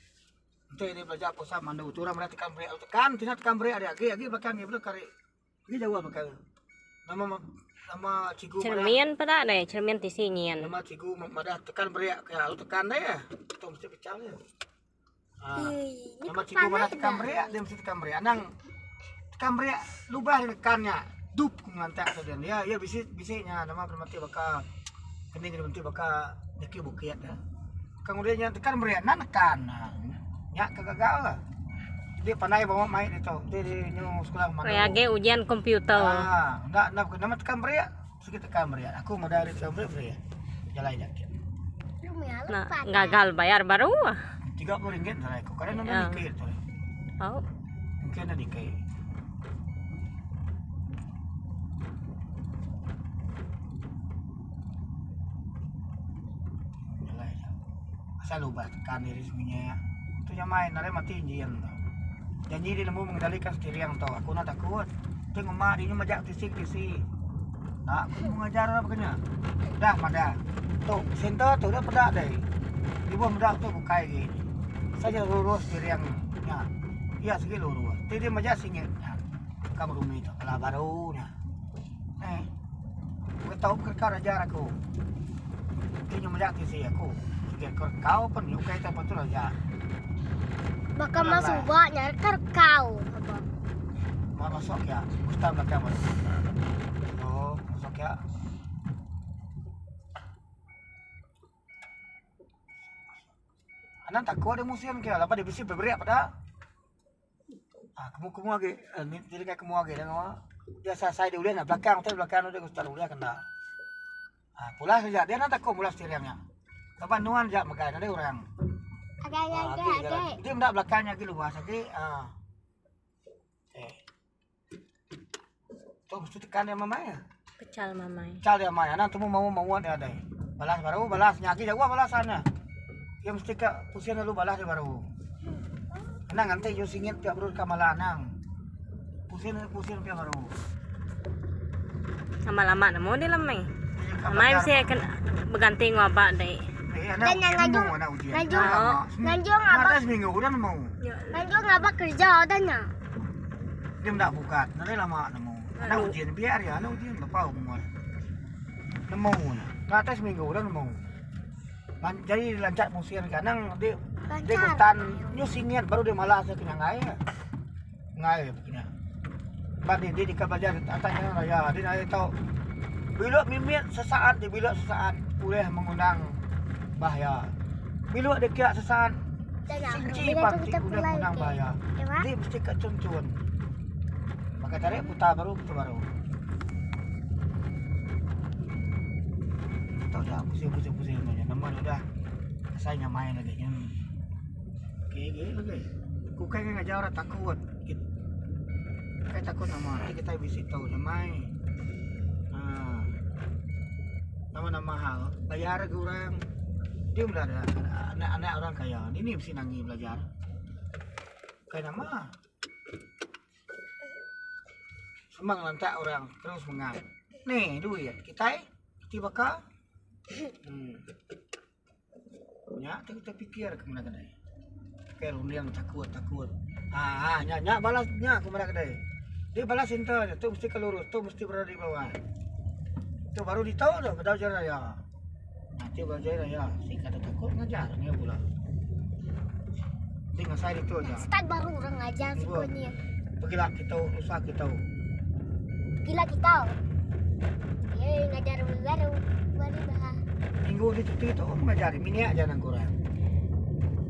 Nanti ini belajar pusat mandu. Tu orang mereka tekan beriak. Tekan, tidak tekan beriak dia. Lagi, lagi belakang dia. Belakang kari. Lagi jauh belakang. Nama nama cikgu Madah. Cermin pa tak deh, cermin tisi nyian. Nama cikgu madah tekan beriak. Kaya lu tekan dia ya. Itu mesti pecah. Ah. Ni Nama cikgu mana tekan beriak, dia mesti tekan beriak. Nang beriak, lubah dia tekannya. Dup ngantak tu dia. Ya, ya bisik bisiknya nama bermati baka kening dia bermati baka nyeki bukit dah. Kemudian yang tekan beriak, nak tekan. Nah, nyak kagagal lah. Dia pandai bawa mic dia tu. Dia di nyu sekolah mana. Kayak ge ujian komputer. Ah, nak nak nama tekan beriak, sikit tekan. Aku modal dari tekan beriak. Jalan jaket. Lu ya Nah, gagal bayar baru. Tiga puluh ringgit lah aku. Kadang Ya. nonton dikit tu. Oh, Mungkin ada dikit. Yalah, ya. Tekan diri semuanya. Itu yang main, ada mati jian tu. Janji dia lembu mengendalikan steering tu. Aku nak takut. Tengok mak dia majak tisik-tisik. Nak aku mengajar apa kena. Dah madah. Tu, center tu dah pedak deh. Ibu pedak tu bukai gini. Saja lurus steering. Ya. Ya, sikit lurus. Tapi dia majak singit. Ya. belakang rumah itu kelas baru nah eh gue tahu kerja ajar aku ini melihat isi aku Jika kau kau pun yuk kita betul aja. Baka Wala. masuba nyari kau. Abang. mau masuk ya? Gustaf belakang baru oh masuk ya. Anak takut ada musim kaya lepas dia bisi berberiak pada. Ah kamu kamu lagi. Eh, ni jadi kayak kamu lagi dengan dia saya dia nak belakang tapi belakang dia Gustaf udah kena ah pulas saja. Dia nak takut pulas tirangnya lepas nuan jak makan ada orang Ah, agak lagi agak. jalan. Dia nak belakangnya lagi luas lagi. Ah. Eh. Tu mesti tekan dia mama ya. Pecal mamai. Cal dia mama. Nang temu mau mau dia ada. Balas baru balas nyaki jago balasannya. Dia mesti ke pusing dulu balas dia baru. Nang nanti yo singit pihak baru kamala nang. Pusing pusing pihak baru. Lama-lama namo. Dia Mamai kabar- mesti akan berganti ngapa deh. Eh, Dan yang ngajung- ngajung- ngajung apa? udah mau. Ngapa kerja adanya? Dia tidak buka. Nanti lama nemu. Ujian biar ya, anak ujian bapak umur. Nemu. Atas minggu udah nemu. Lan, jadi lancat musim kadang dia dia Lancar. hutan nyusingin baru dia malah kenyang air. Ngai begini. Badi dia di kabajar atasnya raya dia nak tahu. Bila mimit sesaat dia bila sesaat boleh mengundang bahaya. Bila dia kira yang Sinci kita udah menang ke. bahaya. Ya? Dia mesti kat cun-cun. Maka tarik putar baru putar baru. Tahu dah pusing-pusing pusing punya. Nama dah. Saya main lagi kan. Gigi lagi. Ku kan ngajar orang takut. Kita kayak takut nama. Nanti kita bisa tahu nama. Ah. Nama-nama hal. Bayar ke orang. Dia ada anak-anak orang kaya. Ini mesti nangis belajar. Kayak nama. Semang lantak orang terus mengal. Nih duit kita tiba ka. Hmm. Nya kita pikir ke mana kedai. Kayak yang takut takut. Ah, ah nya nya balas nya ke mana kedai. Dia balas intel tu mesti ke lurus, tu mesti berada di bawah. Tu baru ditahu tu bedau jalan raya. Nanti bedau jalan raya. Si kata takut ngajar ni pula. Tinggal saya itu aja. Start baru orang ngajar sekolahnya. Pergilah kita usaha kita. Gila kita. Ya ngajar baru baru bah. Minggu di cuti itu om ngajari mini aja nang kurang.